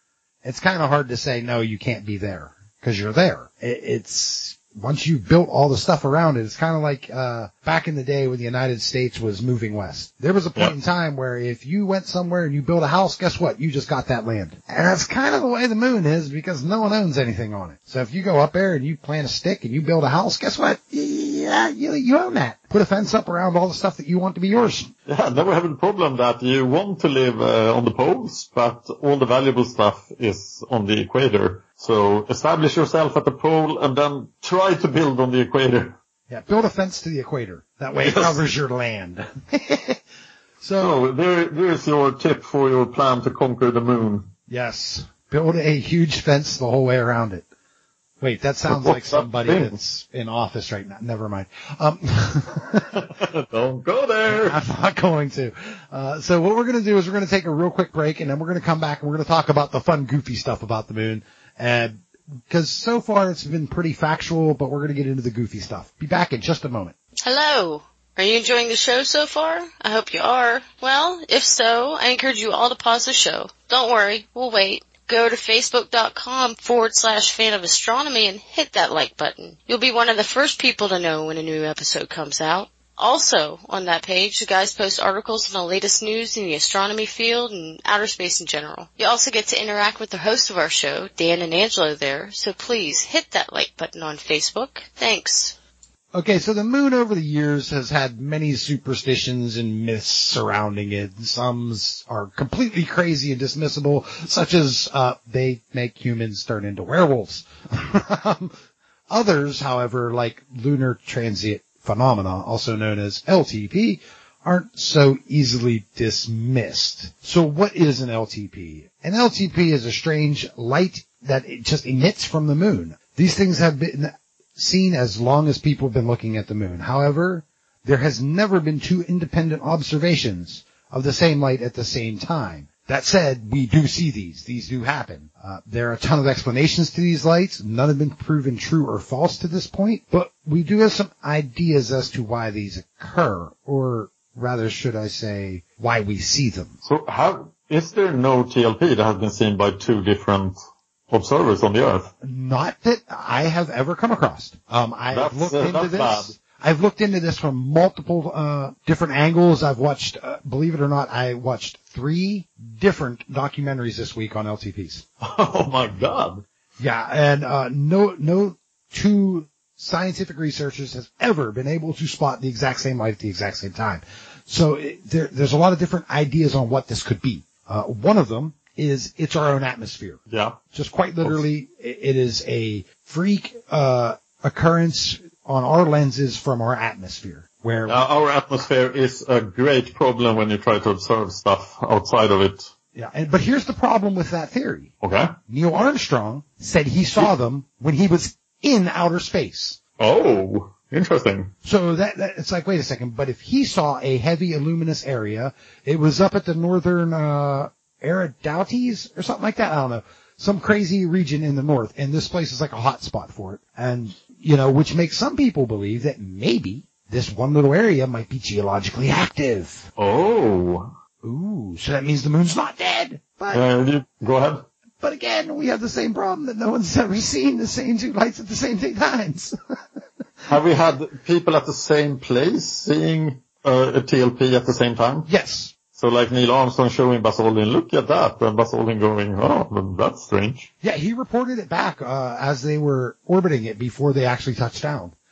it's kind of hard to say, no, you can't be there. Cause you're there. It, it's, once you've built all the stuff around it, it's kind of like, uh, back in the day when the United States was moving west. There was a point in time where if you went somewhere and you built a house, guess what? You just got that land. And that's kind of the way the moon is because no one owns anything on it. So if you go up there and you plant a stick and you build a house, guess what? Yeah, you, you own that. Put a fence up around all the stuff that you want to be yours. Yeah, then we have the problem that you want to live uh, on the poles, but all the valuable stuff is on the equator. So establish yourself at the pole and then try to build on the equator. Yeah, build a fence to the equator. That way it Yes. covers your land. so, So there, there's your tip for your plan to conquer the moon. yes, build a huge fence the whole way around it. Wait, that sounds like somebody that's in office right now. Never mind. Um, Don't go there. I'm not going to. Uh, so what we're going to do is we're going to take a real quick break and then we're going to come back and we're going to talk about the fun, goofy stuff about the moon. Uh, because so far it's been pretty factual, but we're going to get into the goofy stuff. Be back in just a moment. Hello. Are you enjoying the show so far? I hope you are. Well, if so, I encourage you all to pause the show. Don't worry, we'll wait. Go to facebook.com forward slash fan of astronomy and hit that like button. You'll be one of the first people to know when a new episode comes out. Also, on that page, the guys post articles on the latest news in the astronomy field and outer space in general. You also get to interact with the hosts of our show, Dan and Angelo there, so please hit that like button on Facebook. Thanks. Okay, so the moon over the years has had many superstitions and myths surrounding it. Some are completely crazy and dismissible, such as uh, they make humans turn into werewolves. Others, however, like lunar transient phenomena, also known as LTP, aren't so easily dismissed. So what is an LTP? An LTP is a strange light that it just emits from the moon. These things have been seen as long as people have been looking at the moon. However, there has never been two independent observations of the same light at the same time. That said, we do see these. These do happen. Uh, there are a ton of explanations to these lights. None have been proven true or false to this point, but we do have some ideas as to why these occur, or rather should I say, why we see them. So how, is there no TLP that has been seen by two different observers on the Earth? Not that I have ever come across. Um, I've That's, looked uh, into this. bad. I've looked into this from multiple uh, different angles. I've watched, uh, believe it or not, I watched three different documentaries this week on LTPs. Oh my god. Yeah, and uh, no, no two scientific researchers has ever been able to spot the exact same light at the exact same time. So it, there, there's a lot of different ideas on what this could be. Uh, one of them is it's our own atmosphere. Yeah. Just quite literally, it is a freak uh, occurrence on our lenses from our atmosphere. where Uh, our atmosphere is a great problem when you try to observe stuff outside of it. yeah, and, but here's the problem with that theory. Okay. Neil Armstrong said he saw them when he was in outer space. Oh, interesting. So that, that it's like, wait a second, but if he saw a heavy luminous area, it was up at the northern uh Eridates or something like that. I don't know. Some crazy region in the north, and this place is like a hot spot for it. And you know, which makes some people believe that maybe this one little area might be geologically active. Oh. Ooh, so that means the moon's not dead. But Uh, you, go ahead. but again, we have the same problem that no one's ever seen the same two lights at the same two times. Have we had people at the same place seeing uh, a TLP at the same time? yes. So like Neil Armstrong showing Buzz Aldrin, look at that, and Buzz Aldrin going, oh, that's strange. Yeah, he reported it back uh, as they were orbiting it before they actually touched down.